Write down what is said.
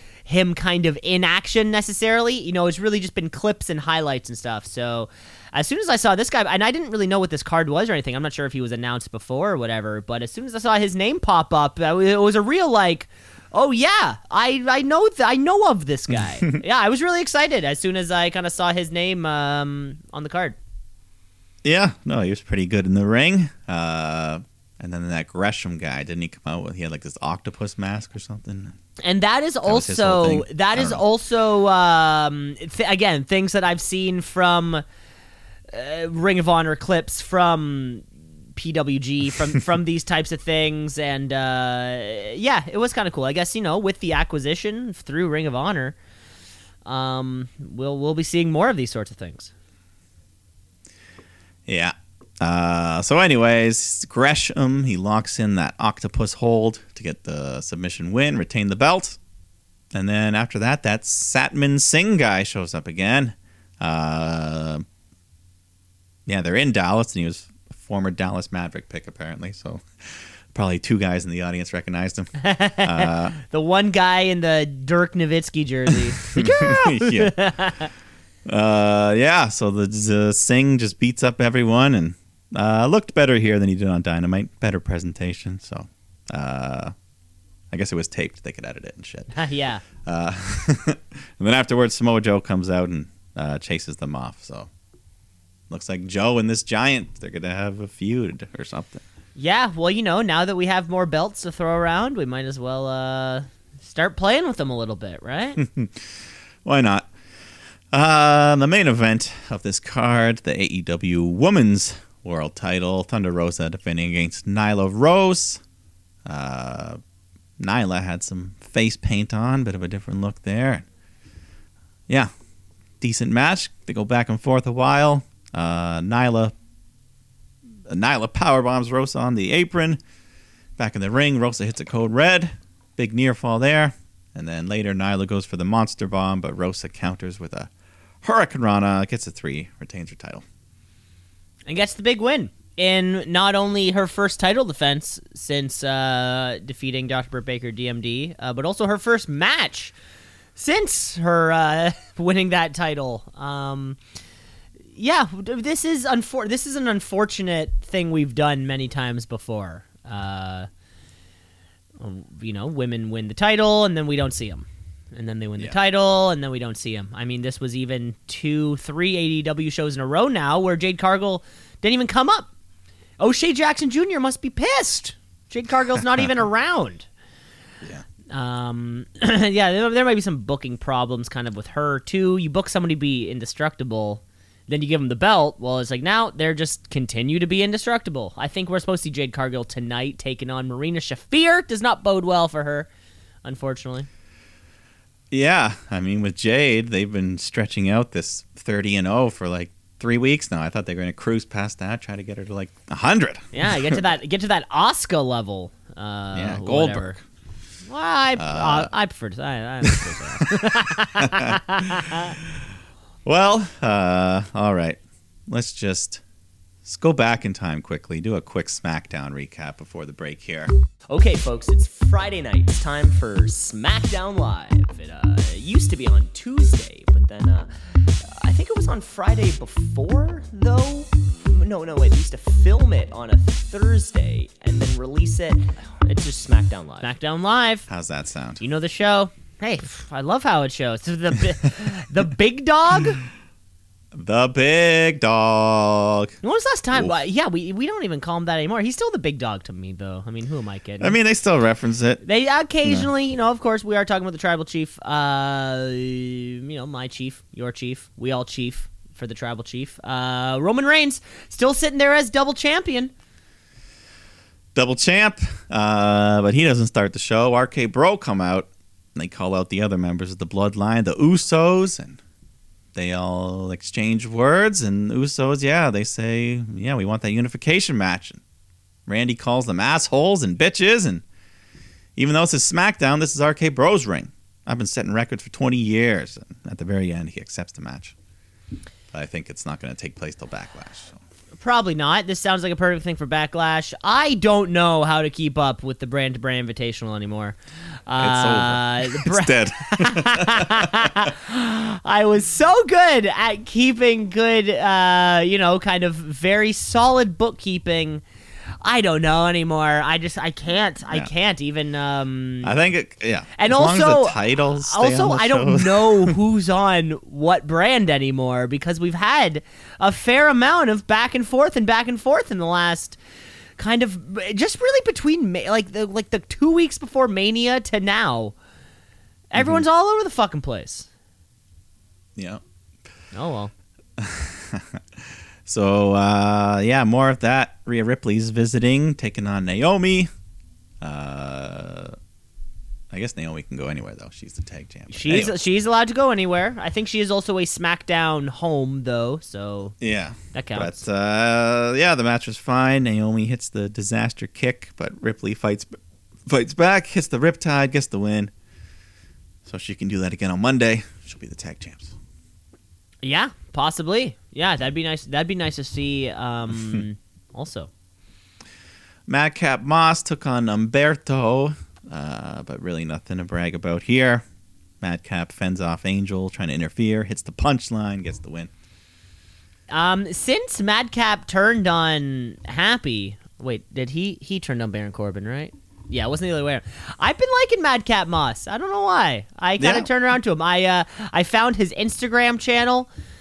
him kind of in action necessarily. You know, it's really just been clips and highlights and stuff. So as soon as I saw this guy, and I didn't really know what this card was or anything. I'm not sure if he was announced before or whatever. But as soon as I saw his name pop up, it was a real like. Oh yeah, I I know th- I know of this guy. yeah, I was really excited as soon as I kind of saw his name um, on the card. Yeah, no, he was pretty good in the ring. Uh, and then that Gresham guy, didn't he come out with? He had like this octopus mask or something. And that is whole also that is know. also um, th- again things that I've seen from uh, Ring of Honor clips from PWG from from these types of things, and uh, yeah, it was kind of cool. I guess you know with the acquisition through Ring of Honor, um, we'll we'll be seeing more of these sorts of things. Yeah. Uh, so, anyways, Gresham he locks in that octopus hold to get the submission win, retain the belt. And then after that, that Satnam Singh guy shows up again. Uh, yeah, they're in Dallas, and he was a former Dallas Maverick pick, apparently. So probably two guys in the audience recognized him. The one guy in the Dirk Nowitzki jersey. yeah. Uh, yeah, so the, the Singh just beats up everyone and uh, looked better here than he did on Dynamite. Better presentation. So uh, I guess it was taped. They could edit it and shit. yeah. Uh, and then afterwards, Samoa Joe comes out and uh, chases them off. So looks like Joe and this giant, they're going to have a feud or something. Yeah, well, you know, now that we have more belts to throw around, we might as well uh, start playing with them a little bit, right? Why not? Uh, the main event of this card, the AEW Women's World Title, Thunder Rosa defending against Nyla Rose. Uh, Nyla had some face paint on, bit of a different look there. Yeah, decent match. They go back and forth a while. Uh, Nyla, Nyla power bombs Rosa on the apron. Back in the ring, Rosa hits a code red. Big near fall there. And then later, Nyla goes for the monster bomb, but Rosa counters with a Hurricane Rana, gets a three, retains her title. and gets the big win in not only her first title defense since uh, defeating Dr. Britt Baker DMD, uh, but also her first match since her uh, winning that title. Um, yeah, this is unfor- This is an unfortunate thing we've done many times before. Uh, you know, women win the title and then we don't see them. And then they win Yeah. the title, and then we don't see them. I mean, this was even two, three AEW shows in a row now where Jade Cargill didn't even come up. O'Shea Jackson Jr. must be pissed. Jade Cargill's not even around. Yeah. Um, yeah, there, there might be some booking problems kind of with her too. You book somebody to be indestructible, then you give them the belt. Well, it's like now they're just continue to be indestructible. I think we're supposed to see Jade Cargill tonight taking on Marina Shafir. Does not bode well for her, unfortunately. Yeah, I mean, with Jade, they've been stretching out this 30 and 0 for like three weeks now. I thought they were going to cruise past that, try to get her to like 100. Yeah, get to that get to that Oscar level. Uh, Yeah, whatever. Goldberg. Well, I, uh, I prefer to. I, I prefer that. Well, uh, all right. Let's just let's go back in time quickly, do a quick SmackDown recap before the break here. Okay, folks, it's Friday night. It's time for SmackDown Live. It uh, used to be on Tuesday, but then uh, I think it was on Friday before, though. No, no, wait. They used to film it on a Thursday and then release it. It's just SmackDown Live. SmackDown Live. How's that sound? You know the show. Hey, I love how it shows. The the big dog. The big dog. When was last time? Oof. Well, yeah, we we don't even call him that anymore. He's still the big dog to me, though. I mean, who am I kidding? I mean, they still reference it. They occasionally, you know, of course, we are talking about the tribal chief. Uh, you know, my chief, your chief, we all chief for the tribal chief. Uh, Roman Reigns still sitting there as double champion. Double champ, uh, but he doesn't start the show. RK Bro come out and they call out the other members of the bloodline, the Usos, and they all exchange words. And Usos, yeah, they say, yeah, we want that unification match. And Randy calls them assholes and bitches. And even though it's a SmackDown, this is RK Bro's ring. I've been setting records for 20 years. And at the very end, he accepts the match. But I think it's not going to take place till Backlash. So. Probably not. This sounds like a perfect thing for Backlash. I don't know how to keep up with the brand to brand invitational anymore. Uh, It's over. bra- It's dead. I was so good at keeping good, uh, you know, kind of very solid bookkeeping. I don't know anymore. I just I can't. I Yeah. can't even. Um, I think it, yeah. And as long as also- the titles stay also, on the I don't shows. know who's on what brand anymore because we've had a fair amount of back and forth and back and forth in the last kind of just really between Ma- like the like the two weeks before Mania to now. Everyone's Mm-hmm. all over the fucking place. Yeah. Oh well. So uh, yeah, more of that. Rhea Ripley's visiting, taking on Naomi. Uh, I guess Naomi can go anywhere though. She's the tag champion. She's Anyway, she's allowed to go anywhere. I think she is also a SmackDown home though, so yeah, that counts. but uh, yeah, the match was fine. Naomi hits the disaster kick, but Ripley fights fights back, hits the riptide, gets the win. So she can do that again on Monday. She'll be the tag champs. Yeah, possibly. Yeah, that'd be nice. That'd be nice to see. Um, also, Madcap Moss took on Humberto, uh, but really nothing to brag about here. Madcap fends off Angel, trying to interfere, hits the punchline, gets the win. um, since Madcap turned on Happy, wait, did he? He turned on Baron Corbin, right? Yeah, it wasn't the other way. around. I've been liking Madcap Moss. I don't know why. I kind of Yeah. turned around to him. I uh, I found his Instagram channel